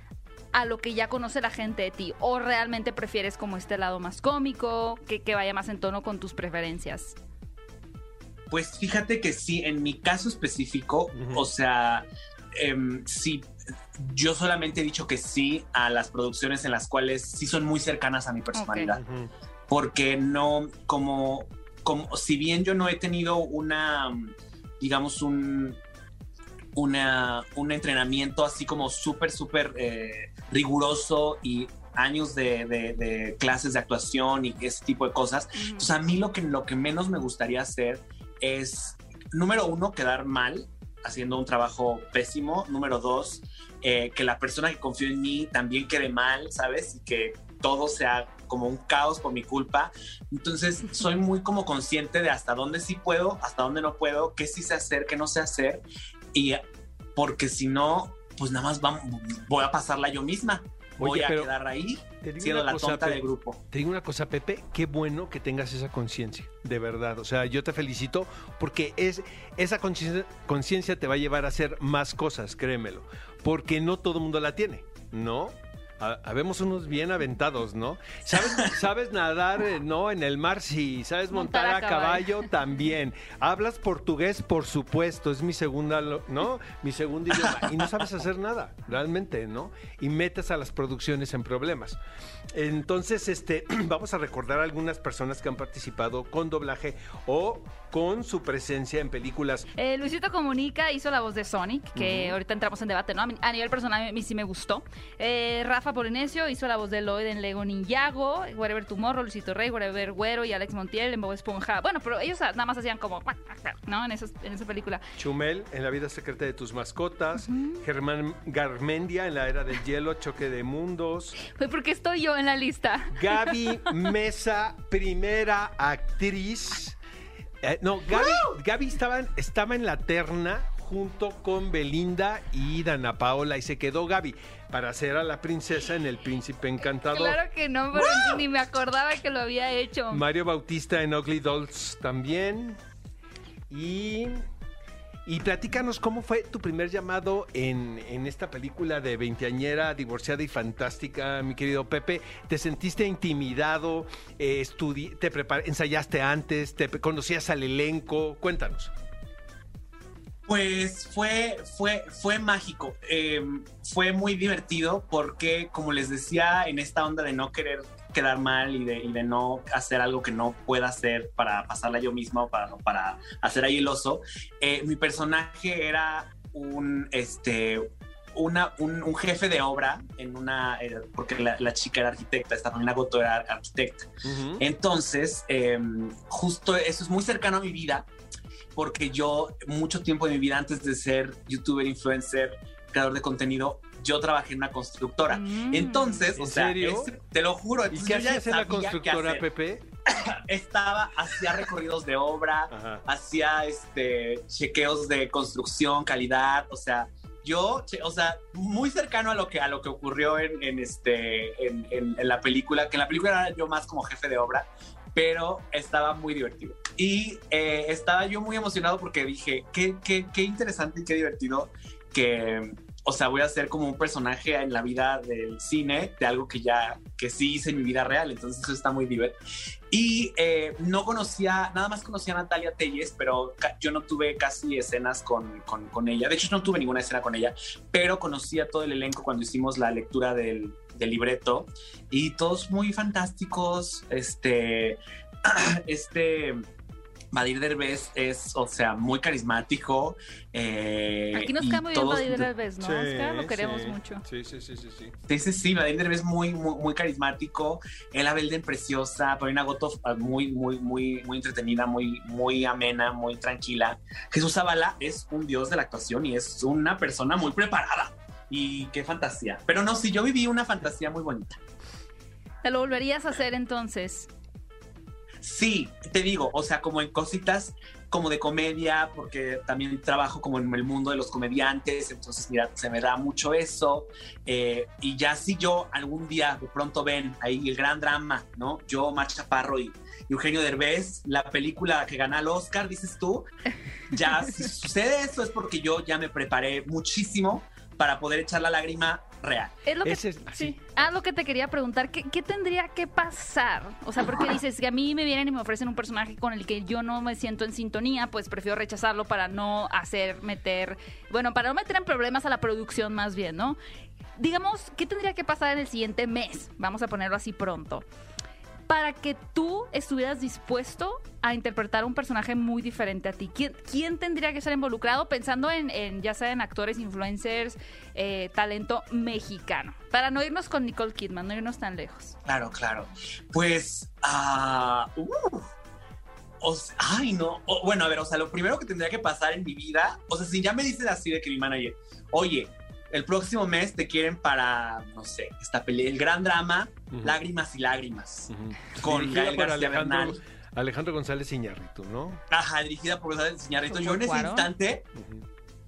a lo que ya conoce la gente de ti. O realmente prefieres como este lado más cómico, que, que vaya más en tono con tus preferencias. Pues fíjate que sí, en mi caso específico, o sea, em, sí, yo solamente he dicho que sí a las producciones en las cuales sí son muy cercanas a mi personalidad, porque no, como, como, si bien yo no he tenido una, digamos, un, una, un entrenamiento así como súper, súper eh, riguroso y años de, de- de clases de actuación y ese tipo de cosas. Entonces a mí lo que, lo que menos me gustaría hacer es, número uno, quedar mal haciendo un trabajo pésimo. Número dos, eh, que la persona que confió en mí también quede mal, ¿sabes? Y que todo sea como un caos por mi culpa. Entonces soy muy como consciente de hasta dónde sí puedo, hasta dónde no puedo, qué sí sé hacer, qué no sé hacer. Y porque si no, pues nada más voy a pasarla yo misma. Voy Oye, a quedar ahí siendo la cosa, tonta del grupo. Te digo una cosa, Pepe, qué bueno que tengas esa conciencia, de verdad. O sea, yo te felicito porque es, esa conciencia conciencia te va a llevar a hacer más cosas, créemelo. Porque no todo el mundo la tiene, ¿no? Ha- Habemos unos bien aventados, ¿no? ¿Sabes, sabes nadar, eh, no? En el mar, sí. ¿Sabes montar, Montar a a caballo? También. ¿Hablas portugués? Por supuesto. Es mi segunda, ¿no? Mi segundo idioma. Y no sabes hacer nada, realmente, ¿no? Y metes a las producciones en problemas. Entonces, este, vamos a recordar a algunas personas que han participado con doblaje o con su presencia en películas. Eh, Luisito Comunica hizo la voz de Sonic, que ahorita entramos en debate, ¿no? A, nivel personal a mí sí me gustó. Eh, Rafa Polinesio hizo la voz de Lloyd en Lego Ninjago, Wherever Tomorrow, Luisito Rey, Wherever Güero y Alex Montiel en Bob Esponja. Bueno, pero ellos nada más hacían como, ¿no? En, esos- en esa película. Chumel en La vida secreta de tus mascotas. Germán Garmendia en La era del hielo, Choque de mundos. Fue porque estoy yo en la lista. Gaby Mesa, primera actriz. Eh, no, Gaby, Gaby estaba, en- estaba en la terna junto con Belinda y Dana Paola y se quedó Gaby para hacer a la princesa en El Príncipe Encantador. Claro que no, pero ni me acordaba que lo había hecho. Mario Bautista en Ugly Dolls también. Y, y platícanos cómo fue tu primer llamado en, en esta película de veinteañera, divorciada y fantástica, mi querido Pepe. ¿Te sentiste intimidado? Eh, estudi- ¿Te ensayaste antes? ¿Te conocías al elenco? Cuéntanos. Pues fue, fue, fue mágico. Eh, fue muy divertido porque, como les decía, en esta onda de no querer quedar mal y de, y de no hacer algo que no pueda hacer para pasarla yo misma o para, para hacer ahí el oso, eh, mi personaje era un, este, una, un, un jefe de obra en una, eh, porque la, la chica era arquitecta, esta Romina Goto era arquitecta. Entonces, eh, justo eso es muy cercano a mi vida, porque yo mucho tiempo de mi vida antes de ser youtuber, influencer, creador de contenido, yo trabajé en una constructora. Mm. Entonces, ¿En o sea, serio? es- te lo juro. ¿Y qué yo ya hacías en la constructora. Pepe? Estaba, hacía recorridos de obra, hacía este chequeos de construcción, calidad, o sea, yo, o sea, muy cercano a lo que a lo que ocurrió en, en este en, en- en la película, que en la película era yo más como jefe de obra, pero estaba muy divertido. Y eh, estaba yo muy emocionado porque dije, qué, qué, qué interesante y qué divertido que, o sea, voy a ser como un personaje en la vida del cine, de algo que ya, que sí hice en mi vida real, entonces eso está muy divertido. Y eh, no conocía, nada más conocía a Natalia Telles, pero yo no tuve casi escenas con, con, con ella. De hecho, no tuve ninguna escena con ella, pero conocía todo el elenco cuando hicimos la lectura del, del libreto y todos muy fantásticos. Este, este, Badir Derbez es, o sea, muy carismático. eh, Aquí nos y cae muy bien Badir Derbez, ¿no, Sí, Oscar? Lo queremos sí. mucho. Sí, sí, sí, sí, sí. Sí, sí, sí, Badir Derbez muy, muy, muy carismático. Ella Belden preciosa. Paulina Goto muy, muy, muy, muy entretenida, muy, muy amena, muy tranquila. Jesús Zavala es un dios de la actuación y es una persona muy preparada. Y qué fantasía. Pero no, sí, yo viví una fantasía muy bonita. ¿Te lo volverías a hacer entonces? Sí, te digo, o sea, como en cositas como de comedia, porque también trabajo como en el mundo de los comediantes, entonces mira, se me da mucho eso. eh, y ya si yo algún día de pronto ven ahí el gran drama, ¿no? Yo, Mar Chaparro y, y Eugenio Derbez, la película que gana el Oscar, dices tú, ya si sucede eso es porque yo ya me preparé muchísimo para poder echar la lágrima real. Es lo que, Ese es- sí. Ah, lo que te quería preguntar, ¿qué, qué tendría que pasar? O sea, porque dices que a mí me vienen y me ofrecen un personaje con el que yo no me siento en sintonía, pues prefiero rechazarlo para no hacer, meter, bueno, para no meter en problemas a la producción más bien, ¿no? Digamos, ¿qué tendría que pasar en el siguiente mes? Vamos a ponerlo así pronto. Para que tú estuvieras dispuesto a interpretar un personaje muy diferente a ti? ¿Quién, quién tendría que ser involucrado pensando en, ya sea en actores, influencers, eh, talento mexicano? Para no irnos con Nicole Kidman, no irnos tan lejos. Claro, claro. Pues, ah, uh, ay, no. Bueno, a ver, o sea, lo primero que tendría que pasar en mi vida, o sea, si ya me dices así de que mi manager, oye, el próximo mes te quieren para, no sé, esta pelea, el gran drama, Lágrimas y lágrimas, Ujú. con Dirigida Gael Alejandro, Bernal. Alejandro González Iñárritu, ¿no? Ajá, dirigida por González Iñárritu. Yo en ese instante, Ujú.